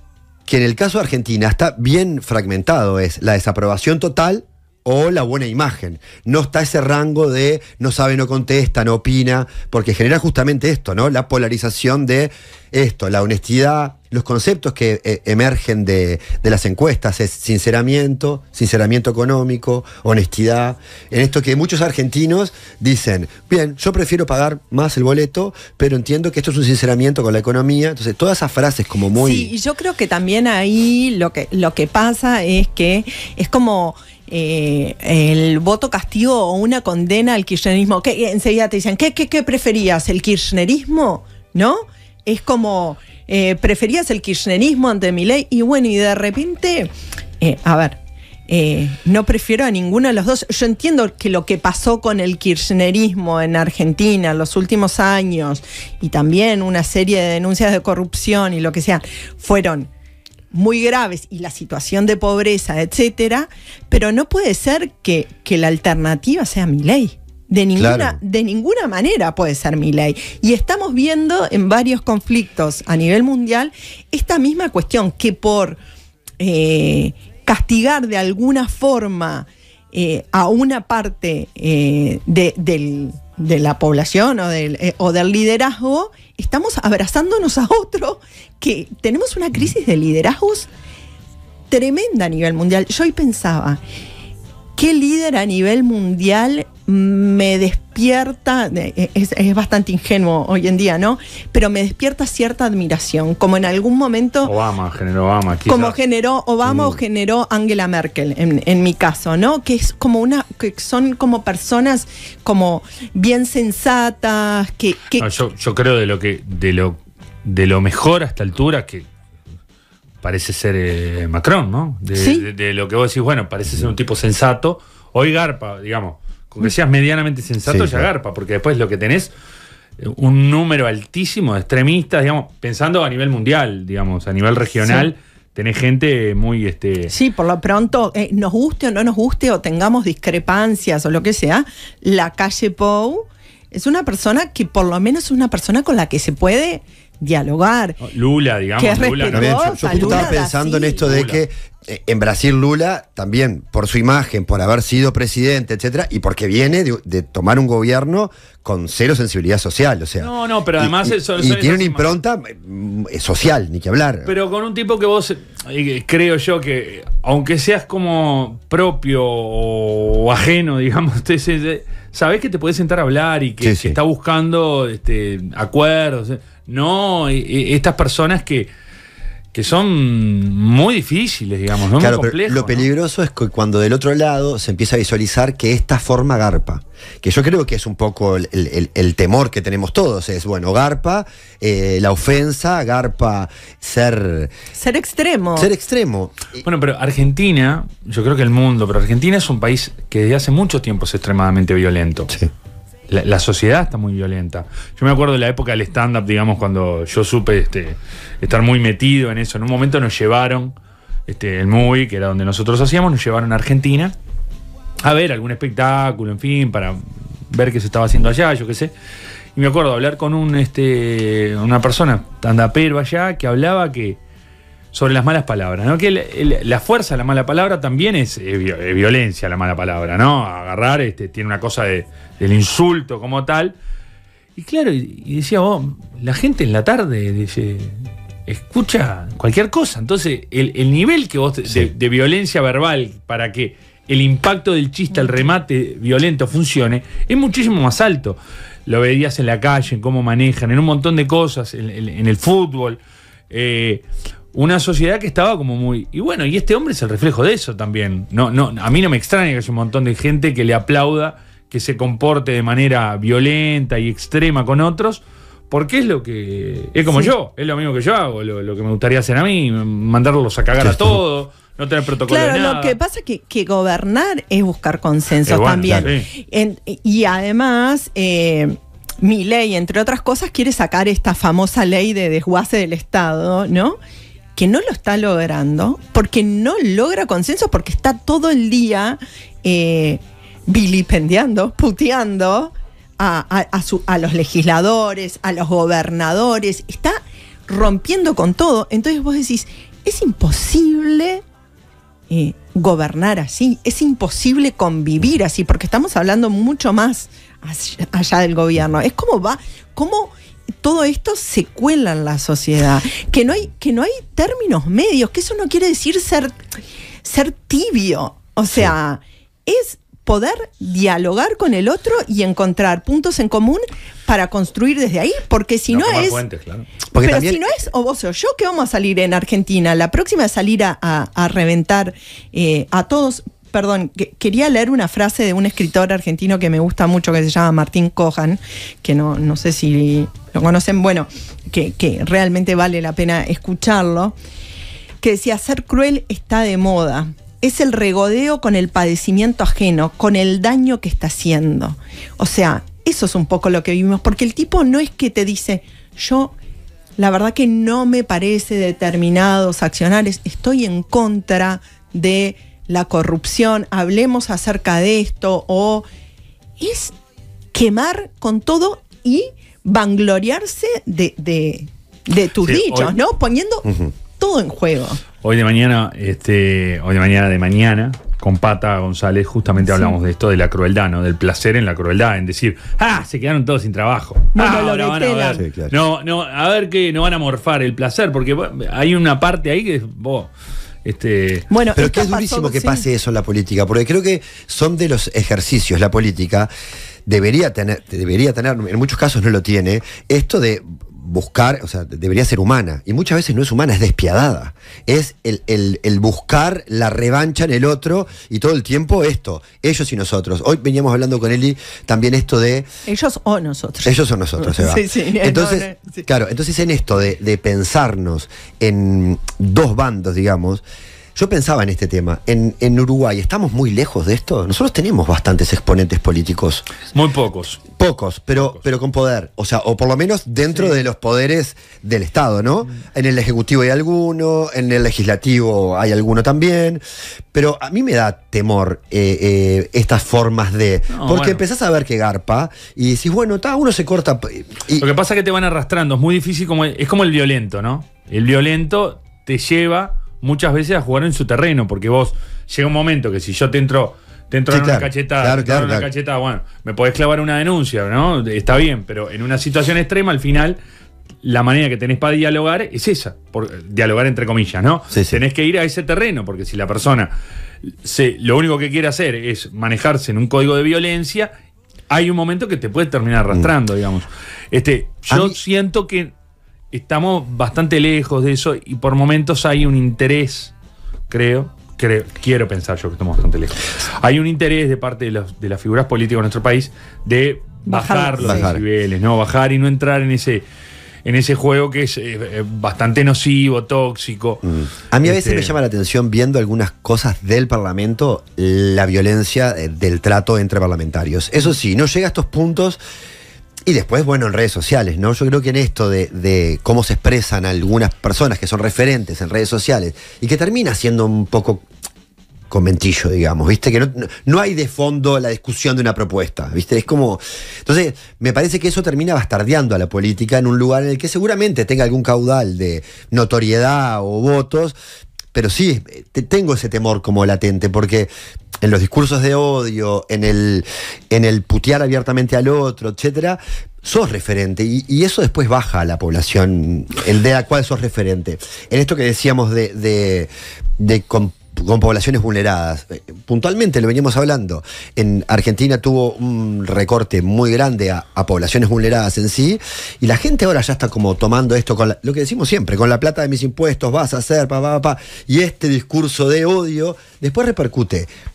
que en el caso de Argentina está bien fragmentado, es la desaprobación total o la buena imagen. No está ese rango de no sabe, no contesta, no opina, porque genera justamente esto, ¿no? La polarización de esto, la honestidad, los conceptos que eh, emergen de, de las encuestas es sinceramiento, sinceramiento económico, honestidad. En esto que muchos argentinos dicen, bien, yo prefiero pagar más el boleto, pero entiendo que esto es un sinceramiento con la economía. Entonces, todas esas frases como muy... Sí, y yo creo que también ahí lo que, lo que pasa es que es como eh, el voto castigo o una condena al kirchnerismo, que enseguida te dicen, ¿qué, qué, qué preferías? ¿El kirchnerismo? ¿No? Es como, eh, ¿preferías el kirchnerismo ante mi ley? Y bueno, y de repente, eh, a ver, no prefiero a ninguno de los dos. Yo entiendo que lo que pasó con el kirchnerismo en Argentina en los últimos años y también una serie de denuncias de corrupción y lo que sea, fueron muy graves y la situación de pobreza, etcétera, pero no puede ser que, que la alternativa sea mi ley. De ninguna, Claro. de ninguna manera puede ser mi ley. Y estamos viendo en varios conflictos a nivel mundial esta misma cuestión, que por eh, castigar de alguna forma eh, a una parte eh, de, del- de la población o del, eh, o del liderazgo, estamos abrazándonos a otro que tenemos una crisis de liderazgos tremenda a nivel mundial. Yo hoy pensaba, ¿qué líder a nivel mundial me despierta? eh, Es, es bastante ingenuo hoy en día, ¿no? Pero me despierta cierta admiración, como en algún momento Obama, generó Obama. como generó Obama o generó Angela Merkel en, en mi caso, ¿no? Que es como una, que son como personas como bien sensatas, que, que No, yo, yo creo de lo que de lo de lo mejor a esta altura que parece ser eh, Macron, ¿no? De, Sí. de- de lo que vos decís, bueno, parece ser un tipo sensato. Hoy Garpa, digamos, con que seas medianamente sensato Sí, ya claro. Garpa, porque después lo que tenés eh, un número altísimo de extremistas, digamos, pensando a nivel mundial, digamos, a nivel regional, tenés gente muy este Sí, por lo pronto, eh, nos guste o no nos guste o tengamos discrepancias o lo que sea, la calle Pou es una persona que por lo menos es una persona con la que se puede dialogar. Lula, digamos, Que es Lula, ¿no? Yo, yo Lula estaba pensando en esto de Lula. que eh, en Brasil Lula también por su imagen, por haber sido presidente, etcétera, y porque viene de, de tomar un gobierno con cero sensibilidad social, o sea. No, no, pero además y, eso- y eso- tiene una impronta mm, eh, social, ni que hablar. Pero con un tipo que vos, eh, creo yo que, aunque seas como propio o ajeno, digamos, te- se- se- sabés que te puedes sentar a hablar y que, Sí, que sí. está buscando este, acuerdos. No, eh, eh, estas personas que, que son muy difíciles, digamos, ¿no? Claro, muy pero complejo. lo ¿no? peligroso es que cuando del otro lado se empieza a visualizar que esta forma garpa, que yo creo que es un poco el, el- el- el temor que tenemos todos, es, bueno, garpa, eh, la ofensa, garpa, ser, Ser extremo. ser extremo. Bueno, pero Argentina, yo creo que el mundo, pero Argentina es un país que desde hace mucho tiempo es extremadamente violento. Sí. La, sociedad está muy violenta. Yo me acuerdo de la época del stand-up, digamos, cuando yo supe este, estar muy metido en eso. En un momento nos llevaron, este, el movie, que era donde nosotros hacíamos, nos llevaron a Argentina a ver algún espectáculo, en fin, para ver qué se estaba haciendo allá, yo qué sé. Y me acuerdo hablar con un, este, una persona, tandapero allá, que hablaba que sobre las malas palabras, ¿no? Que el- el- la fuerza de la mala palabra también es, vi- violencia, la mala palabra, ¿no? Agarrar, este, tiene una cosa de- del insulto como tal. Y claro, y, y decía, vos, la gente en la tarde dice, escucha cualquier cosa. Entonces, el, el nivel que vos de, violencia verbal para que el impacto del chiste, el remate violento funcione, es muchísimo más alto. Lo veías en la calle, en cómo manejan, en un montón de cosas, en, en- en el fútbol. Eh, una sociedad que estaba como muy. Y bueno, y este hombre es el reflejo de eso también. No, no, a mí no me extraña que haya un montón de gente que le aplauda que se comporte de manera violenta y extrema con otros, porque es lo que. Es como Sí. yo, es lo mismo que yo hago, lo, lo que me gustaría hacer a mí, mandarlos a cagar a todos, no tener protocolo de Claro, nada. lo que pasa es que, que gobernar es buscar consensos bueno, también. claro. En- y además, eh, mi ley, entre otras cosas, quiere sacar esta famosa ley de desguace del Estado, ¿no? Que no lo está logrando, porque no logra consenso, porque está todo el día eh, vilipendiando, puteando a, a- su- a los legisladores, a los gobernadores, está rompiendo con todo. Entonces vos decís, es imposible eh, gobernar así, es imposible convivir así, porque estamos hablando mucho más allá, allá del gobierno. Es como va, cómo todo esto se cuela en la sociedad, que no hay, que no hay términos medios, que eso no quiere decir ser, ser tibio. O sea, es poder dialogar con el otro y encontrar puntos en común para construir desde ahí, porque si no, es... claro. Porque Pero también- si no es o vos o yo, ¿qué vamos a salir en Argentina? La próxima es salir a, a- a reventar eh, a todos. perdón, que- quería leer una frase de un escritor argentino que me gusta mucho, que se llama Martín Cojan, que no, no sé si lo conocen, bueno, que, que realmente vale la pena escucharlo, que decía, ser cruel está de moda. Es el regodeo con el padecimiento ajeno, con el daño que está haciendo. O sea, eso es un poco lo que vivimos, porque el tipo no es que te dice, yo la verdad que no me parece determinados accionarios, estoy en contra de la corrupción, hablemos acerca de esto, o es quemar con todo y vangloriarse de, de- de tus Sí, dichos, hoy- ¿no? Poniendo todo en juego. Hoy de mañana, este, hoy de mañana de mañana, con Pata González, justamente Sí. hablamos de esto, de la crueldad, ¿no? Del placer en la crueldad, en decir, ah, se quedaron todos sin trabajo. No, ah, ahora van a ver. Sí, claro. No, no, a ver que no van a morfar el placer, porque hay una parte ahí que vos, este. Bueno, Pero que es pasó- durísimo que sí. pase eso en la política, porque creo que son de los ejercicios, la política debería tener, debería tener, en muchos casos no lo tiene, esto de buscar, o sea, debería ser humana, y muchas veces no es humana, es despiadada. Es el, el- el buscar la revancha en el otro y todo el tiempo esto, ellos y nosotros. Hoy veníamos hablando con Eli también esto de Ellos o nosotros. ellos son nosotros, Eva. Sí, sí, no, Entonces, no, sí. claro, entonces en esto de, de pensarnos en dos bandos, digamos, yo pensaba en este tema. En, en Uruguay, ¿estamos muy lejos de esto? Nosotros tenemos bastantes exponentes políticos. Muy pocos. Pocos, pero, pero con poder. O sea, o por lo menos dentro de los poderes del Estado, ¿no? En el Ejecutivo hay alguno, en el Legislativo hay alguno también. Pero a mí me da temor eh, eh, estas formas de. No, porque bueno. empezás a ver que garpa y decís, bueno, ta, uno se corta. Y, Lo que pasa es que te van arrastrando, es muy difícil, como es como el violento, ¿no? El violento te lleva muchas veces a jugar en su terreno, porque vos llega un momento que si yo te entro, te entro Sí, en claro. una cachetada, Claro, en una cachetada, bueno, me podés clavar una denuncia, ¿no? Está bien, pero en una situación extrema, al final, la manera que tenés para dialogar es esa, por, dialogar entre comillas, ¿no? Sí, sí. Tenés que ir a ese terreno, porque si la persona se, lo único que quiere hacer es manejarse en un código de violencia, hay un momento que te puede terminar arrastrando, digamos. Este, yo mí- siento que estamos bastante lejos de eso y por momentos hay un interés, creo, creo quiero pensar yo que estamos bastante lejos. Hay un interés de parte de, los- de las figuras políticas de nuestro país de bajar Bajar, los Bajar. decibeles, ¿no? Bajar y no entrar en ese en ese juego que es eh, eh, bastante nocivo, tóxico. A mí a veces Este, me llama la atención viendo algunas cosas del Parlamento, la violencia eh, del trato entre parlamentarios. Eso sí, no llega a estos puntos. Y después, bueno, en redes sociales, ¿no? Yo creo que en esto de, de cómo se expresan algunas personas que son referentes en redes sociales y que termina siendo un poco conventillo, digamos, ¿viste? Que no- no hay de fondo la discusión de una propuesta, ¿viste? Es como... Entonces, me parece que eso termina bastardeando a la política en un lugar en el que seguramente tenga algún caudal de notoriedad o votos, pero sí, te- tengo ese temor como latente, porque en los discursos de odio, en el, en el putear abiertamente al otro, etcétera, sos referente y, y eso después baja a la población, el de la cual sos referente. En esto que decíamos de, de, de con, poblaciones vulneradas, eh, puntualmente lo veníamos hablando, en Argentina tuvo un recorte muy grande a, a poblaciones vulneradas en sí y la gente ahora ya está como tomando esto con la- lo que decimos siempre, con la plata de mis impuestos vas a hacer, pa, pa, pa, y este discurso de odio después repercute